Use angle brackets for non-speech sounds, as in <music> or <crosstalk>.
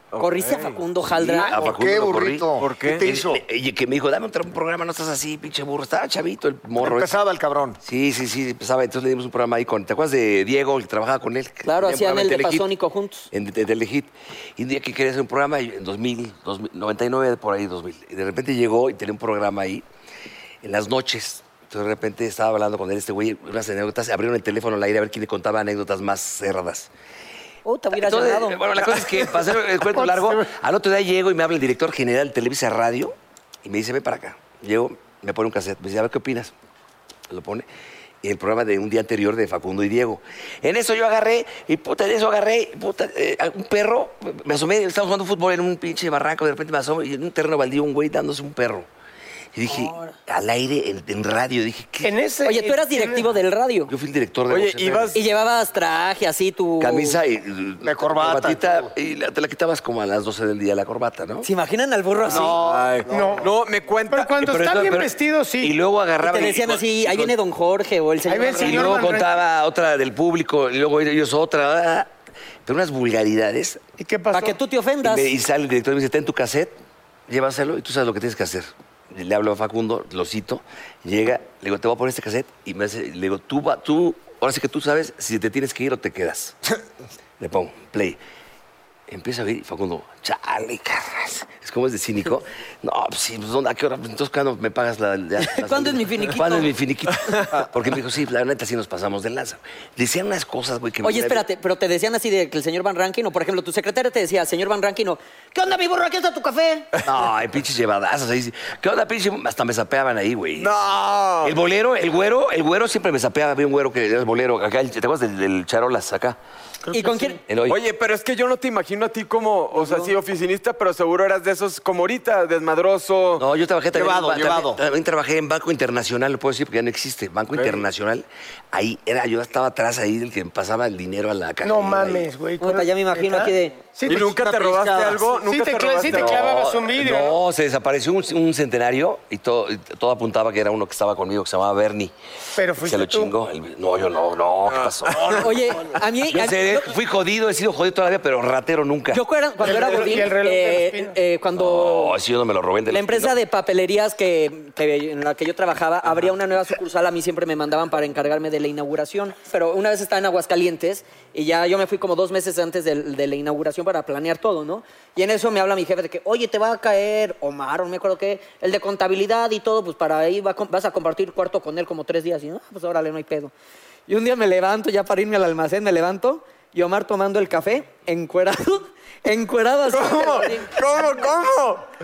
Corriste a Facundo Jaldra. A ¿Por Facundo Oh, qué, lo corrí. burrito? ¿Por ¿Qué qué? te Y- hizo? le- Y que me dijo, dame otro programa, no estás así, pinche burro. Estaba chavito el morro. ese. Empezaba el cabrón. Sí, sí, sí, empezaba. Entonces le dimos un programa ahí con. ¿Te acuerdas de Diego, el que trabajaba con él? Que Claro, tenía un hacían programa en el de Telehit. Pasónico juntos. En de- Telehit. Y un día que quería hacer un programa y en 2000, 2000, 99, por ahí, 2000. Y de repente llegó y tenía un programa ahí en las noches. Entonces de repente estaba hablando con él, este güey, unas anécdotas. Abrieron el teléfono al aire a ver quién le contaba anécdotas más cerradas. Oh, te hubiera Entonces, llamado. bueno, la cosa es <laughs> que, para hacer el cuento largo, al otro día llego y me habla el director general de Televisa Radio y me dice, ve para acá. Llego, me pone un cassette, me dice, a ver qué opinas. Lo pone. Y el programa de un día anterior de Facundo y Diego. En eso yo agarré, y puta, en eso agarré, y puta, eh, un perro, me asomé, estábamos jugando fútbol en un pinche barranco, de repente me asomo y en un terreno baldío un güey dándose un perro. Y dije, al aire, en, en radio, dije, ¿qué? En ese, Oye, tú eras directivo del radio. Yo fui el director de Oye, Voz FM. ibas. Y llevabas traje así, tu... camisa y La corbata, corbatita, todo. y la- te la quitabas como a las 12 del día la corbata, ¿no? ¿Se imaginan al burro así? Ay, no. no. me cuenta. Pero cuando Pero está esto- bien pero- vestido, sí. Y luego agarraba. Te decían y- así, y- ahí viene don Jorge o el señor. Ahí ve el Y señor luego Manuel. contaba otra del público, y luego ellos otra. ah, Pero unas vulgaridades. ¿Y qué pasó? Para que tú te Y, ofendas. me- y sale el director y me dice: Ten tu cassette, llévaselo y tú sabes lo que tienes que hacer. Y Le hablo a Facundo, lo cito, llega, le digo: Te voy a poner este cassette. Y me hace, le digo: Tú, va, tú, ahora sí que tú sabes si te tienes que ir o <laughs> te quedas. Le pongo play. Empieza a oír y Facundo, chale, carras. Es como es <laughs> de cínico. No, pues sí, pues ¿dónde, ¿a qué hora? Pues, Entonces, ¿cuándo me pagas la... la- <laughs> la ¿Cuándo es mi finiquito? <laughs> ¿Cuándo es mi finiquito? <laughs> Porque me dijo, sí, la neta sí nos pasamos de lanza. Decían unas cosas, güey, que... me- Oye, espérate, pero te decían así de que el señor Van Rankin, o por ejemplo, tu secretaria te decía, señor Van Rankin, o, ¿qué onda, mi burro? Aquí está tu café. No, hay pinches llevadazas ahí. sí. ¿Qué onda, pinche? Hasta me sapeaban ahí, güey. No. El bolero, el güero, el güero siempre me sapeaba. Había un güero que era el bolero. Acá, el- ¿te acuerdas del, del Charolas acá? ¿Y con quién? El hoy. Oye, pero es que yo no te imagino a ti como, o sea, sí, oficinista, pero seguro eras de esos como ahorita, desmadroso. No, yo trabajé también. Llevado, en ba- llevado. también- también trabajé en Banco Internacional, lo puedo decir porque ya no existe. Banco Internacional, ahí era, yo estaba atrás ahí del que pasaba el dinero a la caja. No mames, güey. Puta, con- ya me imagino ¿Neta? aquí de- Sí, ¿Y te- nunca te robaste pellizcada. algo? Sí, ¿Nunca te te, cla- robaste sí te algo? clavabas un vidrio. No, se desapareció un, un centenario y todo, y todo apuntaba que era uno que estaba conmigo, que se llamaba Bernie. Pero Se fuiste lo tú. chingó. El- no, yo no, no, ¿qué <laughs> Ah. pasó? Oye, a mí... Yo a- seré- yo- fui jodido, he sido jodido todavía, pero ratero nunca. yo cuando era- cuando Y el era reloj- Godín, y el reloj de eh, los pinos. eh, cuando No, si yo no me lo robé. de la los- empresa no. de papelerías que, que- en la que yo trabajaba abría una nueva sucursal. A mí siempre me mandaban para encargarme de la inauguración. Pero una vez estaba en Aguascalientes y ya yo me fui como dos meses antes del- de, la inauguración para planear todo, ¿no? Y en eso me habla mi jefe de que, oye, te va a caer Omar, o no me acuerdo qué, el de contabilidad y todo, pues para ahí va a com- vas a compartir "Ah, cuarto con él como tres días. Y no, pues órale, no hay pedo. Y un día me levanto, ya para irme al almacén, me levanto y Omar tomando el café, encuerado, <laughs> encuerado así. ¿Cómo? <laughs> Sí. ¿Cómo? ¿Cómo?